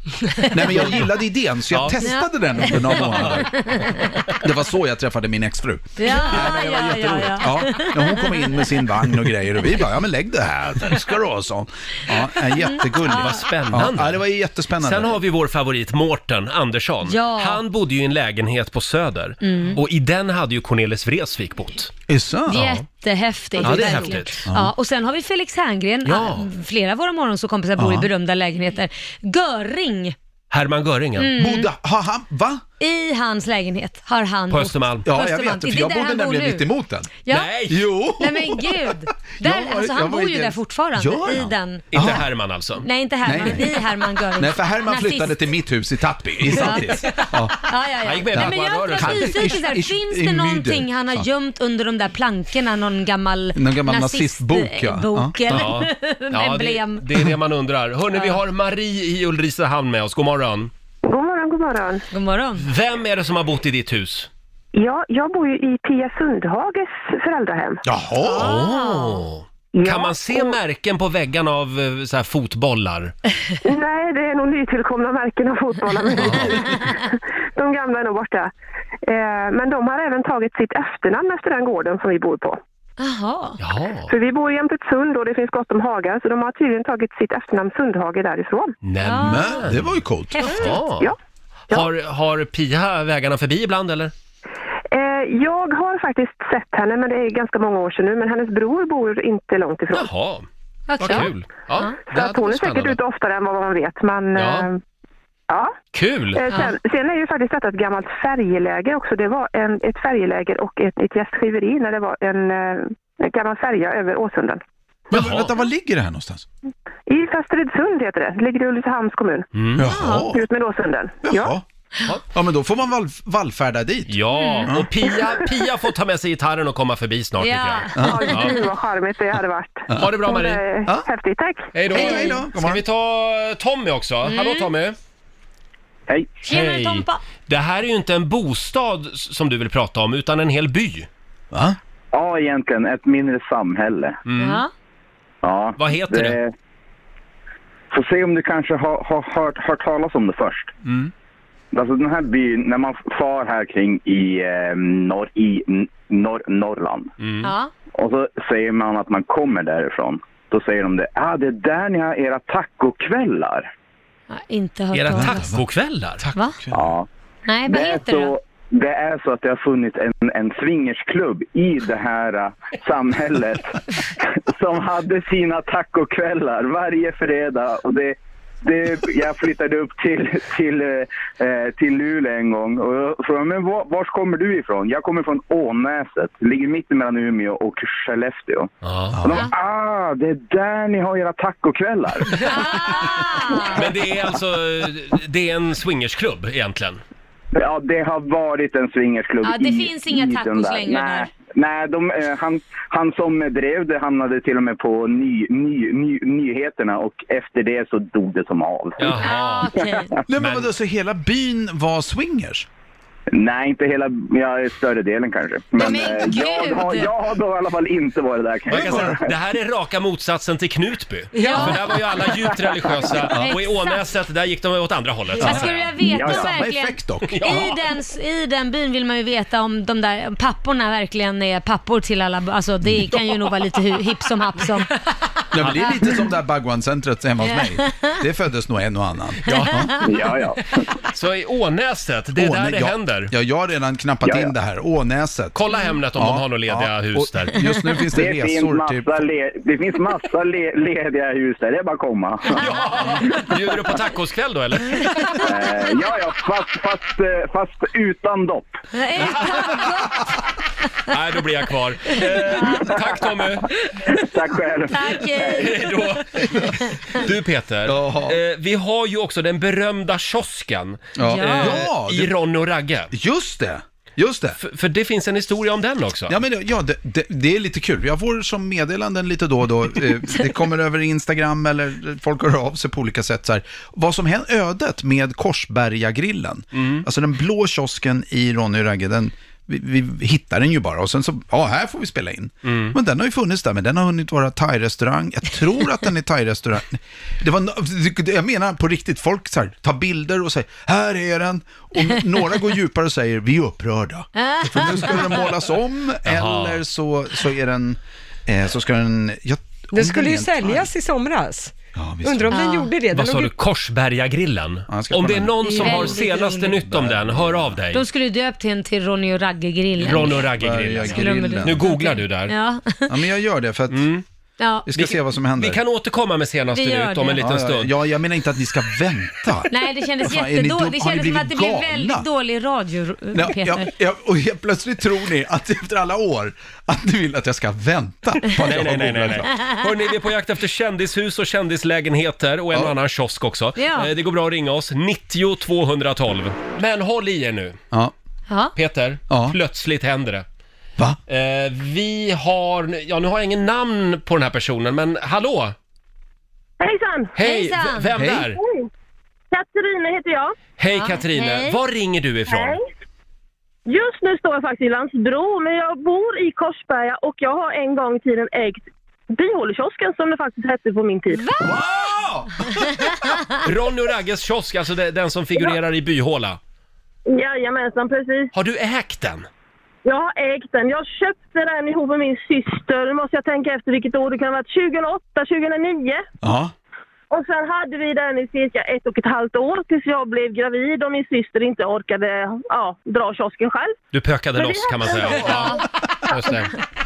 Nej men jag gillade idén så jag Ja. testade den under några månader. Det var så jag träffade min exfru. Ja, det ja, var ja, jätteroligt. ja. Ja, när hon kom in med sin vagn och grejer och vi bara, ja men lägg det här, där ska du ha sån. Ja, en jättegullig. Vad spännande. Ja, det var jättespännande. Sen har vi vår favorit Mårten Andersson. Ja. Han bodde ju i en lägenhet på Söder Mm. och i den hade ju Cornelis Vreeswijk bott. Jättehäftigt. Ja, det är verkligen. häftigt. Ja, och sen har vi Felix Herngren. Ja. Ah, Flera av våra morgonsåkompisar bor i Ja. berömda lägenheter. Göring, Hermann Göringen. Mm. Bodde- har han, va? i hans lägenhet har han På bott. Östermalm. På Östermalm. Är det där han bor nu? den. Ja. Nej! Jo! Nej men gud. Där, Jag var- alltså, han jag var bor i ju den- där fortfarande, Gör i han? den. Inte Herman alltså? Nej, inte Herman. Nej, nej. I Herman Göring. Nej, för Herman Nazist. flyttade till mitt hus i Tappi, i Saltis. Ja. Ja, ja, ja. Han gick med i Nej, men jag är Bagua-rörelsen. nyfiken så här, I- i- finns i det någonting Myder, han har sa. gömt under de där plankorna, någon gammal, Någon gammal nazistbok, nazistbok ja. Ja. eller Ja. Ja, det, emblem? det är det man undrar. Hörni, vi Ja. har Marie i Ulricehamn med oss. God morgon. God morgon, god morgon. God morgon. Vem är det som har bott i ditt hus? Ja, jag bor ju i Pia Sundhages föräldrahem. Jaha! Ah. Ja, Kan man se märken på väggen av eh, så här, fotbollar? Nej, det är nog nytillkomna märken av fotbollen. de gamla är nog borta. Eh, Men de har även tagit sitt efternamn efter den gården som vi bor på. Jaha. För vi bor jämte ett sund och det finns gott om hagar, så de har tydligen tagit sitt efternamn Sundhage därifrån. Mm. Nämen! Det var ju coolt. Häftigt. Ah. Ja. Ja. Har, har Pia vägarna förbi ibland eller? Eh, Jag har faktiskt sett henne, men det är ganska många år sedan nu, men hennes bror bor inte långt ifrån. Jaha, Vad vad kul. kul. Ja, det Så hade att hon är varit säkert spännande. ute oftare än vad man vet, men Ja. eh, ja. Kul! Eh, Sen, sen är ju faktiskt detta ett gammalt färjeläger också. Det var en, ett färjeläger och ett, ett gästgiveri när det var en, eh, en gammal färja över Åsunden. Men vänta, var ligger det här någonstans? I Fästevidsund heter det. Det ligger i Ulricehamns kommun. Mm. Jaha. Ut med Åsunden. Ja. Ja, men då får man val- vallfärda dit. Ja, Mm. och Pia, Pia får ta med sig gitarren och komma förbi snart Ja. tycker jag. Ja, gud vad charmigt det hade varit. Ja. Ha det bra, Så Marie. är Ja. Häftigt, tack. Hej då! Ska vi ta eh, Tommy också? Hallå Tommy! Hej! Mm. Tjena, Tompa. Det här är ju inte en bostad s- som du vill prata om, utan en hel by. Va? Ja, egentligen. Ett mindre samhälle. Ja. Ja. Mm. Vad heter det? Får se om du kanske har, har hört, hört talas om det först. Mm. Alltså den här byn, när man far här kring i, eh, norr, i n- norr, Norrland Ja. och så säger man att man kommer därifrån. Då säger de det. Ah, det är där ni har era tacokvällar. Ja, Inte hört Era talas. tacokvällar? Va? Ja. Nej, vad är heter det så- då? det är så att det har funnits en, en swingersklubb i det här eh, samhället som hade sina tacokvällar varje fredag. Och det, det, jag flyttade upp till, till, eh, eh, till Luleå en gång och jag frågade men var, var kommer du ifrån? Jag kommer från Ånäset, det ligger mitt mellan Umeå och Skellefteå. Och de, ah, det är där ni har era tacokvällar. Ah. Men det är alltså, eh, det är en swingersklubb egentligen. Ja, det har varit en swingersklubb Ja, det i, finns inga i den tacos där. längre Nej, där. nej de, eh, han, han som drev det hamnade till och med på ny, ny, ny, nyheterna och efter det så dog det som av. Jaha. Nej, men, vadå, så hela byn var swingers? Nej, inte hela, ja, större delen kanske. Men, eh, jag, gud! har, jag har då i alla fall inte varit där. Och jag kan säga, det här är raka motsatsen till Knutby. Ja. För där var ju alla djupt religiösa Ja. och i Ånäset där gick de åt andra hållet. Jag skulle vilja veta verkligen. I, Ja. den, I den byn vill man ju veta om de där papporna verkligen är pappor till alla. Alltså det kan ju nog vara lite hu- hipp som happ som. Ja, men det är lite som det här Bagwan-centret hemma hos Ja. mig. Det föddes nog en och annan. Ja. Ja, ja. Så i Ånäset, det är där det ja, händer. Ja, jag har redan knappat Ja, ja. in det här. Ånäset. Kolla Hemnet om de har några lediga ja. hus Och där. Just nu finns det, resor typ. till... finns massa, le, det finns massa le, lediga hus där, det är bara att komma. Bjuder du på tacoskväll då eller? Eh, ja, ja, fast, fast, eh, fast utan dopp. Eh, Nej, då blir jag kvar. Eh, tack Tommy! Tack själv! Tack! Hej då. Du Peter, eh, vi har ju också den berömda kiosken Ja. eh, Ja, i det- Ronny och Ragge. Just det! Just det. För, det finns en historia om den också. Ja, men det, ja, det, det, det är lite kul. Jag får som meddelanden lite då och då. eh, Det kommer över Instagram eller folk hör av sig på olika sätt. Så här. Vad som händer ödet med Korsbergagrillen, Mm. Mm. alltså den blå kiosken i Ronny och Ragge, den, vi, vi hittar den ju bara och sen så, ja här får vi spela in. Mm. Mm. Men den har ju funnits där, men den har hunnit vara thai-restaurang. Jag tror att den är thai-restaurang. Det var, no- jag menar på riktigt, folk så här, tar bilder och säger, här är den. Och n- några går djupare och säger, vi är upprörda. För nu ska den målas om, Jaha. eller så, så är den, eh, så ska den, jag, om Den skulle den ju är en säljas i somras. visst. Undrar om den gjorde det. Den Vad sa låg du? ju- Korsbergagrillen? ska Om det kolla är nu. någon som har Väldigt senaste nytt om den, hör av dig. De skulle ju döpt henne till Ronny och Ragge-grillen. Ronny och Ragge-grillen. Grillen. Nu googlar du där. Ja. men jag gör det för att Ja. Vi ska se vad som händer. Vi kan återkomma med senaste Vi gör nytt om det. en liten Ja, ja, stund. Ja, jag menar inte att ni ska vänta. Nej, det kändes Fan, är ni dum- jättedåligt. Det har kändes som ni blivit att det blev galna? väldigt dålig radio, eh, Ja, Peter. ja, ja, och helt plötsligt tror ni att efter alla år, att ni vill att jag ska vänta på att Nej, jag nej, har nej, nej. googlat nej. klart. Hörrni, vi är på jakt efter kändishus och kändislägenheter och en och annan kiosk också. Ja. Eh, Det går bra att ringa oss, 90 212. Men håll i er nu. Ja. Ja. Peter, plötsligt händer det. Va? Eh, vi har, ja nu har jag ingen namn på den här personen, men hallå! Hejsan! Hej, Hejsan! v- vem Hej. där? Hej. Katarina heter jag. Hej Katrine, var ringer du ifrån? Hej. Just nu står jag faktiskt i Landsbro, men jag bor i Korsberga och jag har en gång i tiden ägt bihålekiosken som det faktiskt hette på min tid. Ronny och Ragges kiosk, alltså de- den som figurerar i byhåla. Jajamensan, precis. Har du ägt den? Jag har ägt den. Jag köpte den ihop med min syster. Nu måste jag tänka efter vilket år det kan ha varit. 2008, 2009. Ja. Och sen hade vi den i cirka ett och ett halvt år tills jag blev gravid och min syster inte orkade ja, dra kiosken själv. Du pökade Men det loss kan man hände säga. ändå. Ja, just det.